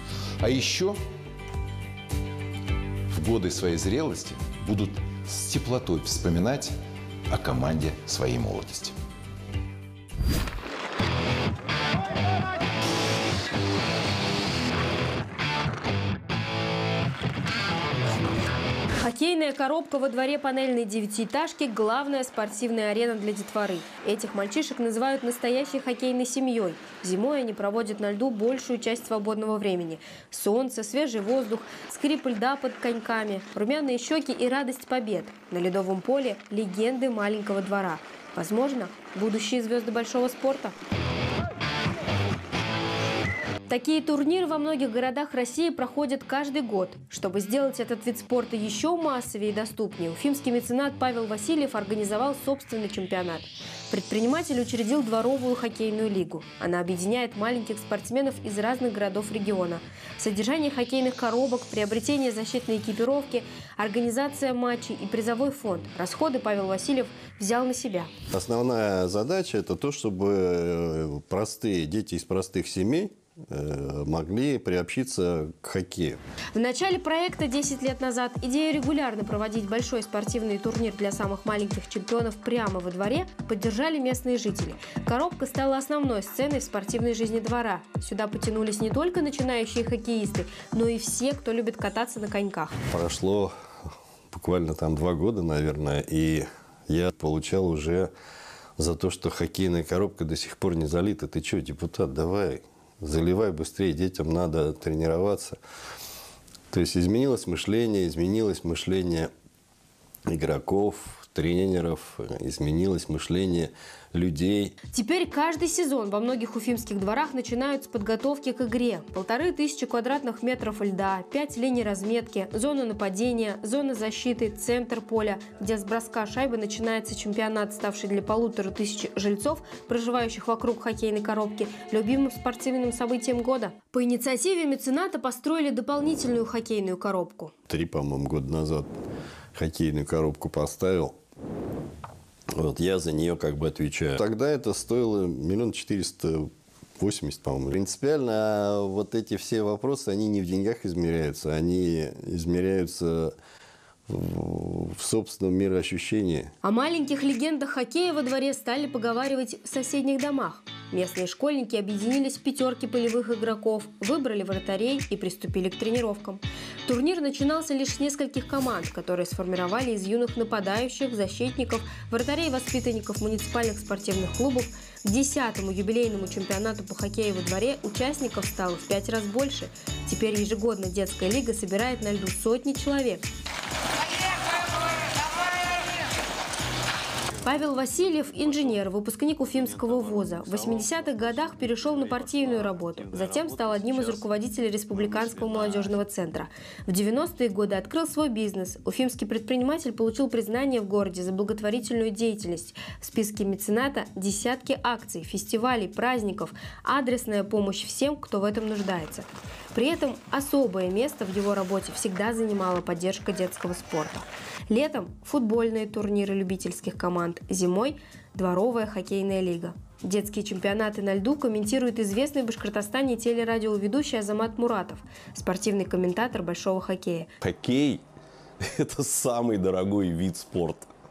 А еще в годы своей зрелости будут с теплотой вспоминать о команде своей молодости. Хоккейная коробка во дворе панельной девятиэтажки – главная спортивная арена для детворы. Этих мальчишек называют настоящей хоккейной семьей. Зимой они проводят на льду большую часть свободного времени. Солнце, свежий воздух, скрип льда под коньками, румяные щеки и радость побед. На ледовом поле – легенды маленького двора. Возможно, будущие звезды большого спорта. Такие турниры во многих городах России проходят каждый год. Чтобы сделать этот вид спорта еще массовее и доступнее, уфимский меценат Павел Васильев организовал собственный чемпионат. Предприниматель учредил дворовую хоккейную лигу. Она объединяет маленьких спортсменов из разных городов региона. Содержание хоккейных коробок, приобретение защитной экипировки, организация матчей и призовой фонд. Расходы Павел Васильев взял на себя. Основная задача – это то, чтобы э, простые дети из простых семей могли приобщиться к хоккею. В начале проекта 10 лет назад идея регулярно проводить большой спортивный турнир для самых маленьких чемпионов прямо во дворе поддержали местные жители. Коробка стала основной сценой в спортивной жизни двора. Сюда потянулись не только начинающие хоккеисты, но и все, кто любит кататься на коньках. Прошло буквально там два года, наверное, и я получал уже за то, что хоккейная коробка до сих пор не залита. Ты что, депутат, давай, заливай быстрее, детям надо тренироваться. То есть изменилось мышление, изменилось мышление игроков, тренеров, изменилось мышление людей. Теперь каждый сезон во многих уфимских дворах начинают с подготовки к игре. Полторы тысячи квадратных метров льда, пять линий разметки, зона нападения, зона защиты, центр поля, где с броска шайбы начинается чемпионат, ставший для полутора тысяч жильцов, проживающих вокруг хоккейной коробки, любимым спортивным событием года. По инициативе мецената построили дополнительную хоккейную коробку. Три, по-моему, года назад хоккейную коробку поставил. Вот я за нее как бы отвечаю. Тогда это стоило миллион четыреста 80, по-моему. Принципиально вот эти все вопросы, они не в деньгах измеряются, они измеряются в собственном мироощущении. О маленьких легендах хоккея во дворе стали поговаривать в соседних домах. Местные школьники объединились в пятерки полевых игроков, выбрали вратарей и приступили к тренировкам. Турнир начинался лишь с нескольких команд, которые сформировали из юных нападающих, защитников, вратарей воспитанников муниципальных спортивных клубов. К десятому юбилейному чемпионату по хоккею во дворе участников стало в пять раз больше. Теперь ежегодно детская лига собирает на льду сотни человек. Павел Васильев – инженер, выпускник Уфимского вуза. В 80-х годах перешел на партийную работу. Затем стал одним из руководителей Республиканского молодежного центра. В 90-е годы открыл свой бизнес. Уфимский предприниматель получил признание в городе за благотворительную деятельность. В списке мецената – десятки акций, фестивалей, праздников, адресная помощь всем, кто в этом нуждается. При этом особое место в его работе всегда занимала поддержка детского спорта. Летом – футбольные турниры любительских команд, зимой – дворовая хоккейная лига. Детские чемпионаты на льду комментирует известный в Башкортостане телерадиоведущий Азамат Муратов, спортивный комментатор большого хоккея. Хоккей – это самый дорогой вид спорта